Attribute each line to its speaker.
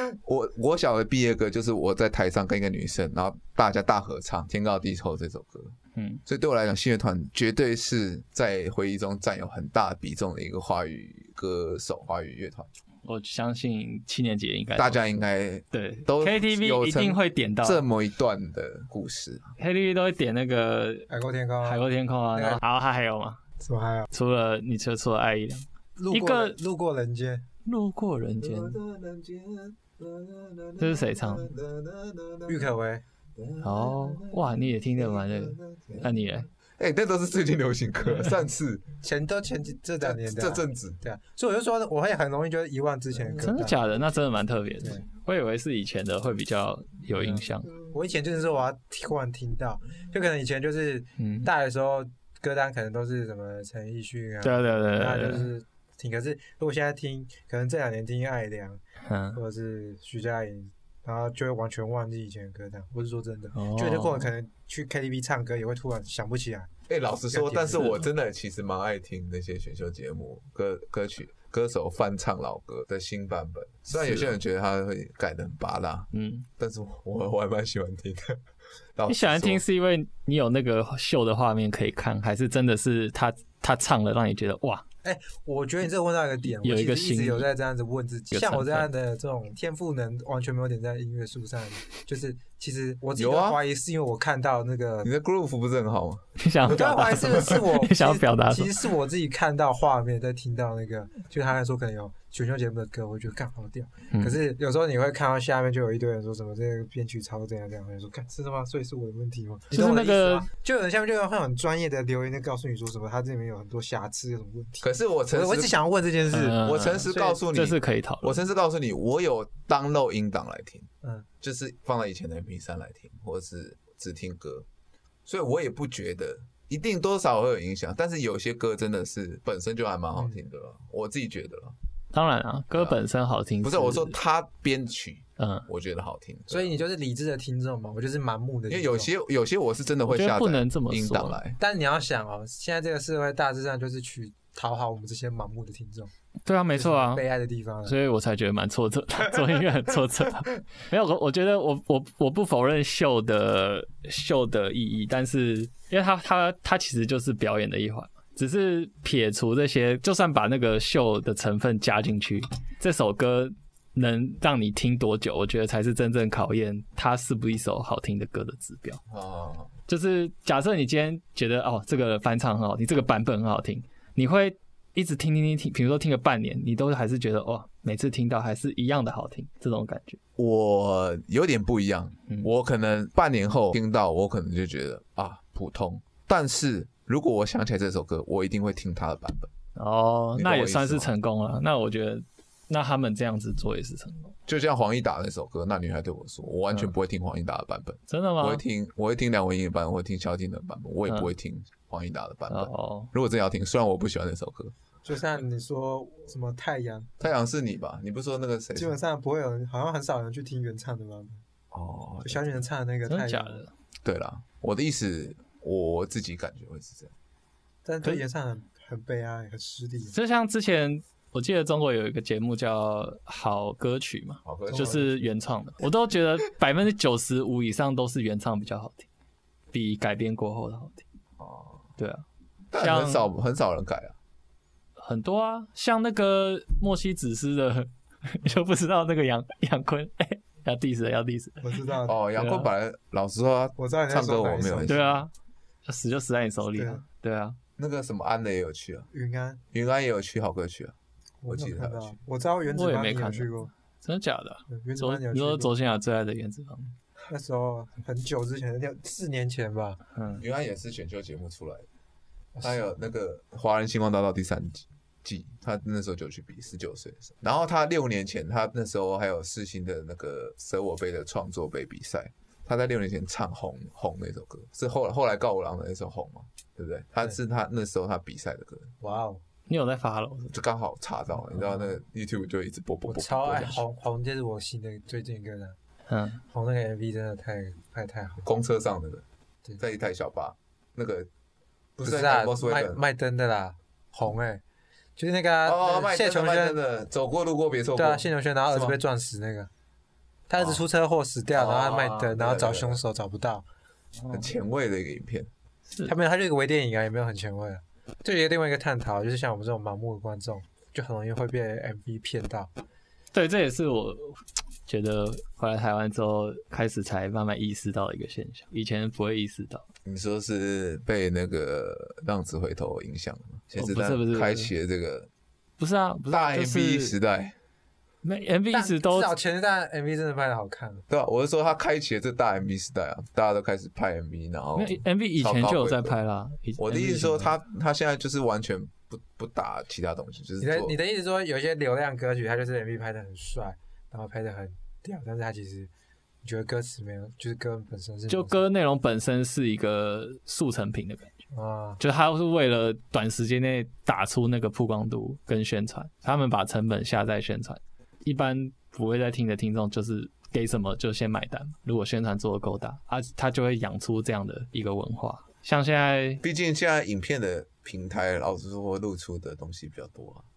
Speaker 1: 我我小的毕业歌就是我在台上跟一个女生，然后大家大合唱《天高地厚》这首歌，
Speaker 2: 嗯，
Speaker 1: 所以对我来讲，信乐团绝对是在回忆中占有很大比重的一个华语歌手、华语乐团。
Speaker 2: 我相信七年级也应该
Speaker 1: 大家应该
Speaker 2: 对
Speaker 1: 都
Speaker 2: KTV
Speaker 1: 有
Speaker 2: 一
Speaker 1: 曾
Speaker 2: 定会点到啊
Speaker 1: 这么一段的故事。啊
Speaker 2: KTV 都会点那个
Speaker 3: 海阔天空啊，
Speaker 2: 海阔天空啊，然后好还有吗？
Speaker 3: 什么还有
Speaker 2: 除了你车除了爱一良，
Speaker 3: 路
Speaker 2: 一
Speaker 3: 过
Speaker 2: 个
Speaker 3: 人路过人间，
Speaker 2: 路过人间，这是谁唱的？
Speaker 3: 郁可唯
Speaker 2: 哦，哇，你也听得完的，那你嘞？
Speaker 1: 哎、那都是最近流行歌，上次
Speaker 3: 前都前几这
Speaker 1: 这
Speaker 3: 两年的啊
Speaker 1: 这阵子
Speaker 3: 对啊，所以我就说我会很容易就遗忘之前的歌
Speaker 2: 真的
Speaker 3: 单
Speaker 2: 假的？那真的蛮特别的
Speaker 3: 对。
Speaker 2: 我以为是以前的会比较有印象。
Speaker 3: 我以前就是说我要突然听到，就可能以前就是
Speaker 2: 嗯，
Speaker 3: 大的时候歌单可能都是什么陈奕迅啊，
Speaker 2: 对啊对啊对啊
Speaker 3: 那
Speaker 2: 对
Speaker 3: 就
Speaker 2: 啊对啊，
Speaker 3: 是听。可是如果现在听，可能这两年听艾良
Speaker 2: 嗯，
Speaker 3: 或者是徐佳莹，然后就会完全忘记以前的歌单。我是说真的，
Speaker 2: 哦
Speaker 3: 就就或者可能去 KTV 唱歌也会突然想不起来。
Speaker 1: 哎、老实说
Speaker 3: 要，解释
Speaker 1: 但是我真的其实蛮爱听那些选秀节目、歌歌曲、歌手翻唱老歌的新版本。虽然有些人觉得他会改的很拔辣，
Speaker 2: 嗯，
Speaker 1: 但是我我我还蛮喜欢听的。 老
Speaker 2: 你
Speaker 1: 实
Speaker 2: 喜欢
Speaker 1: 说
Speaker 2: 听是因为你有那个秀的画面可以看，还是真的是他他唱了让你觉得哇？
Speaker 3: 我觉得你这个问到一个点，
Speaker 2: 有
Speaker 3: 我
Speaker 2: 一个
Speaker 3: 其实一直
Speaker 2: 心
Speaker 3: 有
Speaker 2: 意
Speaker 3: 在这样子问自己，
Speaker 2: 有
Speaker 3: 像我
Speaker 2: 成
Speaker 3: 这样的这种天赋能完全没有点在音乐树上的，就是其实我自己
Speaker 1: 有
Speaker 3: 都
Speaker 1: 啊
Speaker 3: 怀疑是因为我看到那个
Speaker 1: 你的 groove 不是很好吗？
Speaker 2: 你想要
Speaker 3: 我
Speaker 2: 表
Speaker 3: 刚
Speaker 2: 达
Speaker 3: 怀疑
Speaker 2: 什
Speaker 3: 是
Speaker 2: 么
Speaker 3: 不是我
Speaker 2: 你想要
Speaker 3: 其实
Speaker 2: 表达什
Speaker 3: 其
Speaker 2: 么
Speaker 3: 实是我自己看到画面，在听到那个，就他在说可能有选秀节目的歌，我觉得干好屌。
Speaker 2: 嗯
Speaker 3: 可是有时候你会看到下面就有一堆人说什么这个编曲超怎样怎样，我就说干是的吗？所以是我的问题吗？
Speaker 2: 就是那个
Speaker 3: 就有人下面就有很专业的留言在告诉你说什么他这里面有很多瑕疵，有什么问题。
Speaker 1: 可是我诚
Speaker 3: 我我一直
Speaker 1: 实，
Speaker 3: 想要问这件事，
Speaker 2: 嗯
Speaker 1: 我诚实告诉你
Speaker 2: 这，是可以讨
Speaker 1: 我
Speaker 2: 论。
Speaker 1: 诚实告诉你，我有 download 音档来听，
Speaker 3: 嗯
Speaker 1: 就是放到以前的 MP 3来听，或是只听歌，所以我也不觉得一定多少会有影响，但是有些歌真的是本身就还蛮好听的了，
Speaker 3: 嗯
Speaker 1: 我自己觉得了。
Speaker 2: 当然啊，歌本身好听，
Speaker 1: 不是我说，他编曲，
Speaker 2: 嗯，
Speaker 1: 我觉得好听，
Speaker 3: 所以你就是理智的听众嘛，我就是盲目的。
Speaker 1: 因为有，些有些我是真的会
Speaker 2: 我觉得
Speaker 1: 下载
Speaker 2: 不能这么说
Speaker 1: 音档来，
Speaker 3: 但你要想哦，现在这个社会大致上就是去讨好我们这些盲目的听众，
Speaker 2: 对啊，没
Speaker 3: 没
Speaker 2: 错啊，
Speaker 3: 悲哀的地方了。
Speaker 2: 所以我才觉得蛮挫折的， 做音乐很挫折的。没有，我我觉得我我我不否认秀的秀的意义，但是因为它它它其实就是表演的一环嘛，只是撇除这些，就算把那个秀的成分加进去，这首歌能让你听多久，我觉得才是真正考验它是不是一首好听的歌的指标。
Speaker 1: 哦，
Speaker 2: 就是假设你今天觉得哦这个翻唱很好听，这个版本很好听，你会一直听听听听，比如说听个半年，你都还是觉得哦，每次听到还是一样的好听，这种感觉。
Speaker 1: 我有点不一样，
Speaker 2: 嗯
Speaker 1: 我可能半年后听到，我可能就觉得啊普通，但是如果我想起来这首歌，我一定会听他的版本。
Speaker 2: 哦，
Speaker 1: 你懂
Speaker 2: 那
Speaker 1: 我意思吗
Speaker 2: 也算是成功了。那我觉得，那他们这样子做也是成功，
Speaker 1: 就像黄义达那首歌《那女孩对我说》，我完全不会听黄义达的版本，
Speaker 2: 真的
Speaker 1: 我
Speaker 2: 吗
Speaker 1: 会？听我会听梁文音的版本，我会听萧敬腾的版本，我也
Speaker 2: 嗯
Speaker 1: 不会听黄义达的版本。
Speaker 2: 哦，
Speaker 1: 如果真的要听，虽然我不喜欢那首歌，《
Speaker 3: 就像你说什么太阳，
Speaker 1: 太阳是你》吧？你不是说那个谁？
Speaker 3: 基本上不会有人，好像很少人去听原唱的版本，
Speaker 1: 哦
Speaker 3: 就，小女人唱的那个
Speaker 2: 真
Speaker 3: 太
Speaker 2: 的假
Speaker 3: 阳，
Speaker 2: 的？
Speaker 1: 对啦，我的意思，我自己感觉会是这样。
Speaker 3: 但对原唱很很悲哀，很失礼。啊
Speaker 2: 就像之前我记得中国有一个节目叫《好歌曲》嘛，
Speaker 1: 好歌
Speaker 2: 就是原创的，我都觉得百分之九十五以上都是原唱比较好听，比改编过后的好听。
Speaker 1: 哦，
Speaker 2: 对啊。
Speaker 1: 但
Speaker 2: 像
Speaker 1: 很少很少人改啊。
Speaker 2: 很多啊，像那个莫西子诗的， 你就不知道那个杨杨坤，哎、要 diss 了要 diss 了
Speaker 3: 我知 道，
Speaker 1: 哦，杨坤本来老实说他
Speaker 3: 我知道你在
Speaker 1: 唱歌
Speaker 3: 说哪
Speaker 1: 我
Speaker 3: 一
Speaker 1: 没有
Speaker 3: 首
Speaker 1: 很喜
Speaker 2: 对
Speaker 1: 欢，
Speaker 2: 啊，死就死在你手里了，对啊，
Speaker 1: 那个什么安的也有去啊，
Speaker 3: 云安，
Speaker 1: 云安也有去好歌曲啊。
Speaker 3: 我
Speaker 1: 我记
Speaker 3: 没有
Speaker 1: 得
Speaker 3: 看
Speaker 1: 他有
Speaker 3: 到
Speaker 1: 去，
Speaker 3: 我知道原子
Speaker 2: 我也
Speaker 3: 班
Speaker 2: 没
Speaker 3: 你有
Speaker 2: 看
Speaker 3: 去
Speaker 2: 到
Speaker 3: 过，
Speaker 2: 真的假的？
Speaker 3: 对原子
Speaker 2: 昨
Speaker 3: 班你有
Speaker 2: 你
Speaker 3: 去
Speaker 2: 说
Speaker 3: 过，
Speaker 2: 左心雅最爱的原子方，
Speaker 3: 那时候很久之前，六四年前吧，
Speaker 2: 嗯，
Speaker 1: 云安也是选秀节目出来的，他有那个《华人星光大道》第三季。季，他那时候就去比，十九岁的时候。然后他六年前，他那时候还有世新的那个舍我杯的创作杯比赛，他在六年前唱《红红》那首歌，是后来后来告五郎的那首《红》嘛，对不对？他
Speaker 3: 对
Speaker 1: 是他那时候他比赛的歌，
Speaker 3: 哇哦，
Speaker 2: 你有在发了？
Speaker 1: 就刚好查到，你知道那个 YouTube 就一直播播
Speaker 3: 我
Speaker 1: 播，
Speaker 3: 超
Speaker 1: 播
Speaker 3: 爱
Speaker 1: 下去
Speaker 3: 红红，这是我新的最近一个人，
Speaker 2: 嗯，
Speaker 3: 红那个 MV 真的太拍太好，
Speaker 1: 公车上那个
Speaker 3: 对，
Speaker 1: 在一台小巴，那个不
Speaker 3: 不是
Speaker 1: 在
Speaker 3: 啊
Speaker 1: 广播，
Speaker 3: 麦
Speaker 1: 的
Speaker 3: 麦登的啦，红哎，就是那个啊
Speaker 1: 哦，
Speaker 3: 那个
Speaker 1: 麦
Speaker 3: 谢
Speaker 1: 登
Speaker 3: 琼
Speaker 1: 的麦登
Speaker 3: 轩
Speaker 1: 的，走过路过别错过，
Speaker 3: 对啊，谢牛轩，然后儿
Speaker 1: 是
Speaker 3: 子
Speaker 1: 吗
Speaker 3: 被撞死那个，他儿子出车祸死掉，
Speaker 1: 哦
Speaker 3: 然后他卖灯，然后
Speaker 1: 对对
Speaker 3: 找
Speaker 1: 对
Speaker 3: 凶手找不到，
Speaker 1: 很前卫的一个影片。
Speaker 2: 对
Speaker 3: 他没有，他就一个微电影啊，也没有很前卫啊。这也另外一个探讨，就是像我们这种盲目的观众，就很容易会被 MV 骗到，
Speaker 2: 对，这也是我觉得回来台湾之后开始才慢慢意识到的一个现象，以前不会意识到。
Speaker 1: 你说是被那个《浪子回头》影响吗？其实
Speaker 2: 哦不是不是
Speaker 1: 开启了这个
Speaker 2: 不是啊，不是、
Speaker 1: 大
Speaker 2: 啊，就
Speaker 1: MV 时
Speaker 2: 是
Speaker 1: 代，
Speaker 2: 没 MV 一
Speaker 3: 但
Speaker 2: 直都
Speaker 3: 至少前一段 MV 真的拍的好看，
Speaker 1: 对吧？我是说他开启了这大 MV 时代啊，大家都开始拍 MV，然后
Speaker 2: 没有哎 MV 以前就有在拍啦。以
Speaker 1: 我的意思是说
Speaker 2: MV
Speaker 1: 他他现在就是完全不不打其他东西，就是
Speaker 3: 你的
Speaker 1: 做
Speaker 3: 你的意思说，有些流量歌曲，它就是 MV 拍的很帅，然后拍的很屌，但是它其实你觉得歌词没有，就是歌本身是
Speaker 2: 就歌内容本身是一个速成品的感觉，
Speaker 3: 啊，
Speaker 2: 就是他是为了短时间内打出那个曝光度跟宣传，他们把成本下在宣传。一般不会在听的听众就是给什么就先买单，如果宣传做的够大，啊，他就会养出这样的一个文化。像现在
Speaker 1: 毕竟现在影片的平台，老实说露出的东西比较多啊。